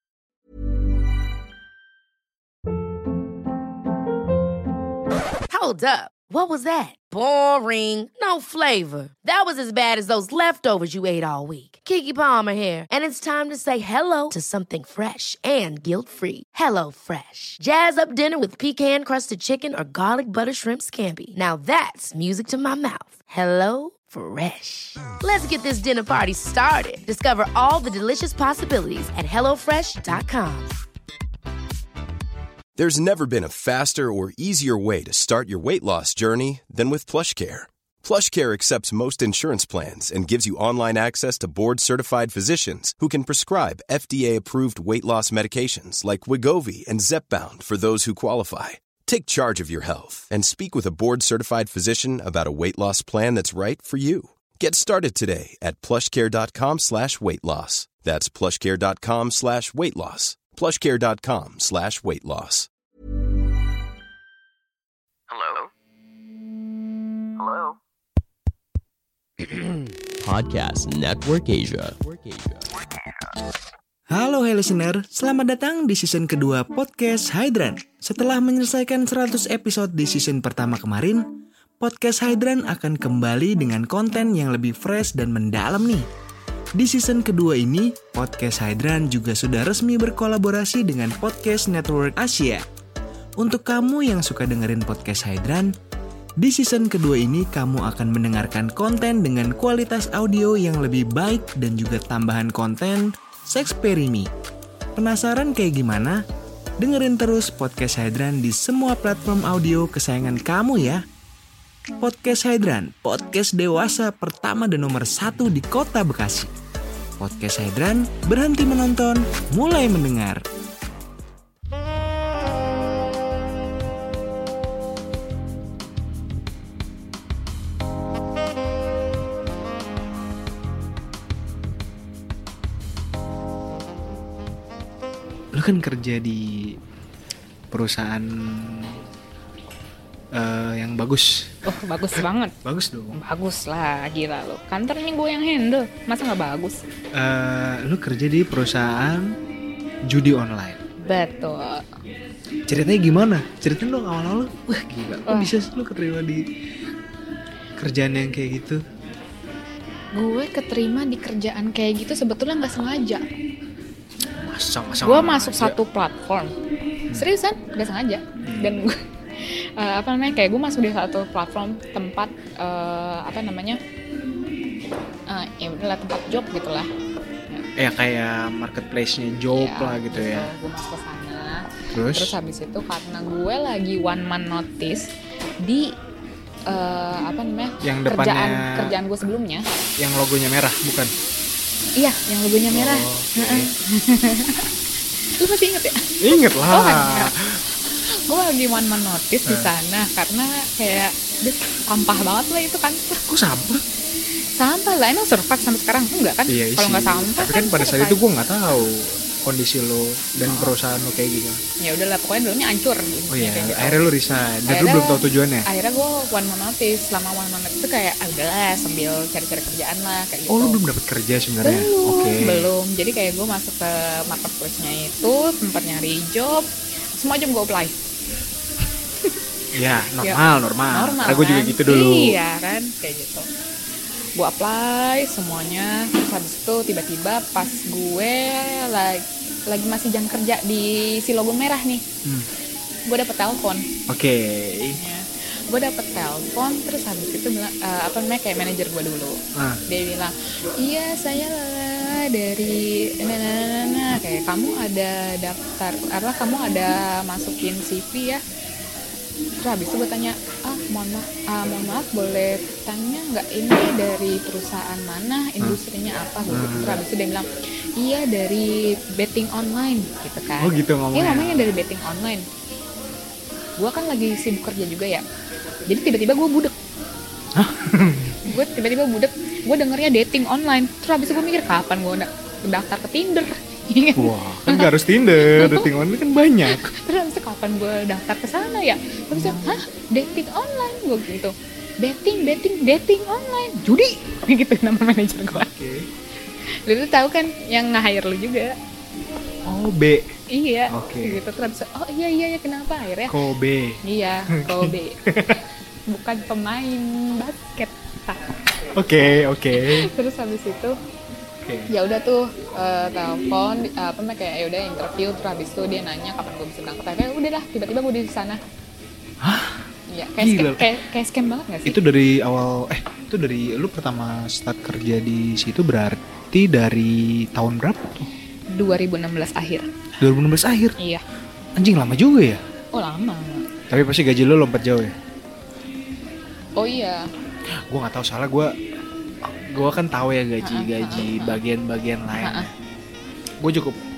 Hold up. What was that? Boring. No flavor. That was as bad as those leftovers you ate all week. Kiki Palmer here, and it's time to say hello to something fresh and guilt-free. Hello Fresh. Jazz up dinner with pecan-crusted chicken or garlic butter shrimp scampi. Now that's music to my mouth. Hello Fresh. Let's get this dinner party started. Discover all the delicious possibilities at hellofresh.com. There's never been a faster or easier way to start your weight loss journey than with PlushCare. PlushCare accepts most insurance plans and gives you online access to board-certified physicians who can prescribe FDA-approved weight loss medications like Wigovi and Zepbound for those who qualify. Take charge of your health and speak with a board-certified physician about a weight loss plan that's right for you. Get started today at plushcare.com slash weight loss. That's plushcare.com slash weight loss. plushcare.com slash weight loss. Hello? Hello? Podcast Network Asia. Halo hey listener, selamat datang di season kedua podcast Hydran. Setelah menyelesaikan 100 episode di season pertama kemarin, podcast Hydran akan kembali dengan konten yang lebih fresh dan mendalam nih. Di season kedua ini, podcast Hydran juga sudah resmi berkolaborasi dengan podcast Network Asia. Untuk kamu yang suka dengerin podcast Hydran, di season kedua ini kamu akan mendengarkan konten dengan kualitas audio yang lebih baik dan juga tambahan konten Sexperimi. Penasaran kayak gimana? Dengerin terus podcast Hydran di semua platform audio kesayangan kamu ya. Podcast Hydran, podcast dewasa pertama dan nomor satu di kota Bekasi. Podcast Hydran, berhenti menonton, mulai mendengar. lu kan kerja di perusahaan eh, yang bagus Oh bagus banget bagus dong Bagus lah gila lo Kantor ini gue yang handle Masa nggak bagus? Eh, lu kerja di perusahaan judi online Betul ceritanya gimana ceritain dong awal-awal lu. wah gila kok Wah. bisa sih lu keterima di kerjaan yang kayak gitu Gue keterima di kerjaan kayak gitu sebetulnya nggak sengaja masa masa Gue masuk satu platform Seriusan nggak sengaja Dan gue eh, Apa namanya Kayak gue masuk di satu platform Tempat eh, Apa namanya Eh, Ya udahlah tempat job gitu lah ya kayak marketplace-nya job Iya, lah gitu ya betul. Gue masuk ke sana terus, Terus habis itu karena gue lagi one man notice di eh, apa namanya Yang kerjaan depannya- kerjaan gue sebelumnya, yang logonya merah bukan iya yang logonya merah. Oh, oke. Lu masih inget ya? inget Oh, lah enggak. Gue lagi one man notice Nah. di sana karena kayak dia sampah banget lah itu kan. kok sampah Sampah lah emang survive sampai sekarang enggak kan? Iya sih. Kalau nggak sampah Tapi kan pada saat survive. itu gue nggak tahu kondisi lo dan perusahaan lo kayak gimana. ya udahlah pokoknya dulunya hancur. Oh iya, Kayak gitu. akhirnya lo resign. Dan lo Akhirnya- belum tahu tujuannya. Akhirnya gue one man notice, selama one man notice itu kayak ah, udahlah sambil cari-cari kerjaan lah kayak gitu. Oh lo belum dapat kerja sebenarnya. belum Oke. belum jadi kayak gue masuk ke marketplace-nya itu tempat nyari job semua job gue apply Ya normal, normal. Iya. normal Karena gue juga kan? gitu dulu. iya kan kayak gitu gue apply semuanya terus habis itu tiba-tiba pas gue lagi lagi masih jam kerja di si logo merah nih Hmm. gue dapet telepon Oke. gue dapet telepon terus habis itu bilang, eh, apa namanya kayak manajer gue dulu Ah, dia bilang iya saya lala dari nah, nah, nah, nah, nah." kayak kamu ada daftar apa kamu ada masukin CV ya terus habis itu gue tanya ah mohon maaf ah, mohon maaf boleh Hmm. tanya nggak ini dari perusahaan mana industrinya apa gitu terus habis itu dia bilang iya dari betting online gitu kan Oh gitu Iya ngomongnya. namanya dari betting online. Gue kan lagi sibuk kerja juga ya. Jadi tiba-tiba gue budek. gue tiba-tiba budek. Gue dengernya dating online. Terus habis itu gue mikir kapan gue daftar ke Tinder. Iya Terus Wah, kan gak harus Tinder, dating online kan banyak. habis itu kapan gue daftar ke sana ya. Terus itu, hah dating online gue gitu. Betting, betting, dating online. Judi gitu nama manajer gue. Lu tuh tahu kan yang nge-hire lu juga. Oh, B. Iya. Oke. Gitu terus habis itu, oh iya iya iya kenapa akhirnya Kobe. Iya, Kobe. Bukan pemain basket. Pak. Oke, oke. Terus habis itu Oke. ya udah tuh eh, telepon eh, apa namanya kayak ya udah interview terus habis itu dia nanya kapan gue bisa berangkat. Akhirnya udah lah tiba-tiba gue di sana. Iya, kayak, Gila. scam, kayak, kayak scam banget gak sih? Itu dari awal eh itu dari lu pertama start kerja di situ berarti dari tahun berapa tuh? 2016 akhir. 2016 akhir. Iya. Anjing lama juga ya. Oh lama. Tapi pasti gaji lu lompat jauh ya. Oh iya. Gua nggak tahu salah gua gua kan tahu ya gaji-gaji bagian-bagian lain. Gue cukup